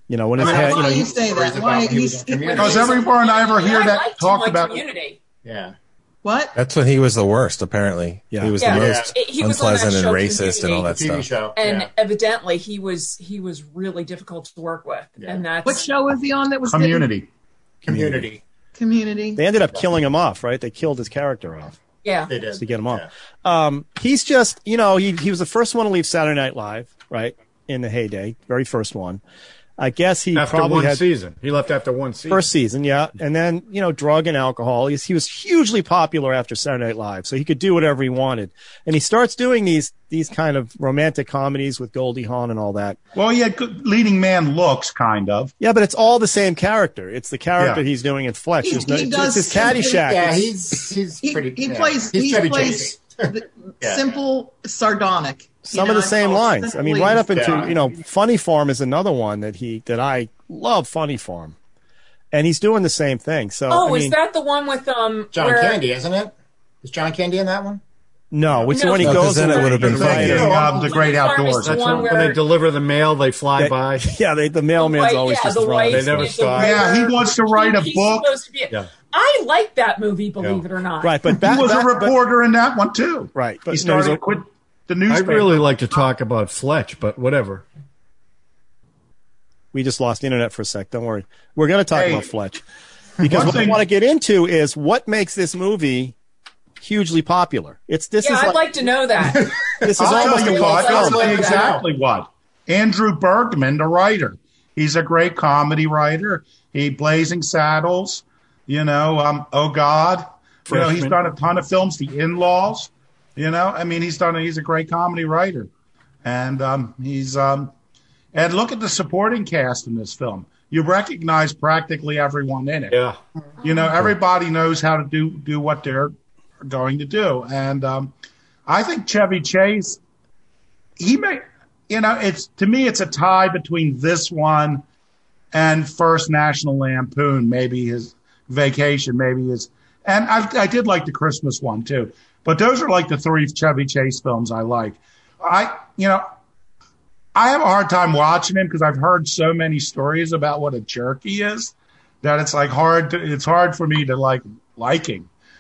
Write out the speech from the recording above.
You know, when his I mean, head, why you know, do he- you say that. Stories Why about when he was he's- on Community. Because every one I ever hear I that liked talk my about community. Yeah. What? That's when he was the worst, apparently. He was Yeah. the most It- he was on that unpleasant and show, racist and all that TV stuff. show. And yeah. evidently, he was he was really difficult to work with, and that's What show was he on that was getting- community. Community. Community. they ended up killing him off, right? They killed his character off. yeah. They did. to get him off. Um, he's just, you know, he he was the first one to leave Saturday Night Live, right? In the heyday, very first one. I guess he after probably one had season, he left after one season. first season, yeah, and then you know, drug and alcohol. He's, he was hugely popular after Saturday Night Live, so he could do whatever he wanted. And he starts doing these these kind of romantic comedies with Goldie Hawn and all that. Well, he had good leading man looks, kind of. Yeah, but it's all the same character. It's the character Yeah. he's doing in Fletch. He- There's no- he it's, does it's his Caddyshack. Yeah, It's- he's he's He, pretty. he yeah. plays. He's He Chevy plays Chase. the Yeah. simple, sardonic. you some of know, the same oh, lines. I mean, right up into Yeah. you know, Funny Farm is another one that he that I love. Funny Farm, and he's doing the same thing. So, Oh, I is mean, that the one with um John where- Candy, isn't it? Is John Candy in that one? no? It's No, when he no, 'cause goes then in it would have been Right. Thinking Yeah. of the great Farm is outdoors. the That's one all. where- When they deliver the mail, they fly That- by. Yeah, they, the mailman's Right, always yeah, just the throwing. white- They never the stop. red- Yeah, he wants to write a he's book. supposed to be- Yeah. I like that movie, believe Yeah. it or not. Right, but He back, was back- a but- reporter in that one too. right, but He no, he's started a- quit the I newspaper. really like to talk about Fletch, but whatever. we just lost internet for a sec. Don't worry, we're going to talk Hey. about Fletch because One what I thing- want to get into is what makes this movie hugely popular. It's this Yeah, is I'd like, like to know that. this is I'll tell almost you a what, cult I'll film. tell you exactly what Andrew Bergman, the writer. He's a great comedy writer. He Blazing Saddles, you know. Um, oh God, you know he's Freshman. done a ton of films. The In Laws, you know. I mean, he's done. He's a great comedy writer, and um, he's um, and look at the supporting cast in this film. You recognize practically everyone in it Yeah. you know everybody knows how to do do what they're going to do and um i think chevy chase he may you know it's to me it's a tie between this one and first national lampoon maybe his vacation maybe his and i i did like the christmas one too but those are like the three chevy chase films i like i you know I have a hard time watching him because I've heard so many stories about what a jerk he is that it's like hard to, it's hard for me to like liking.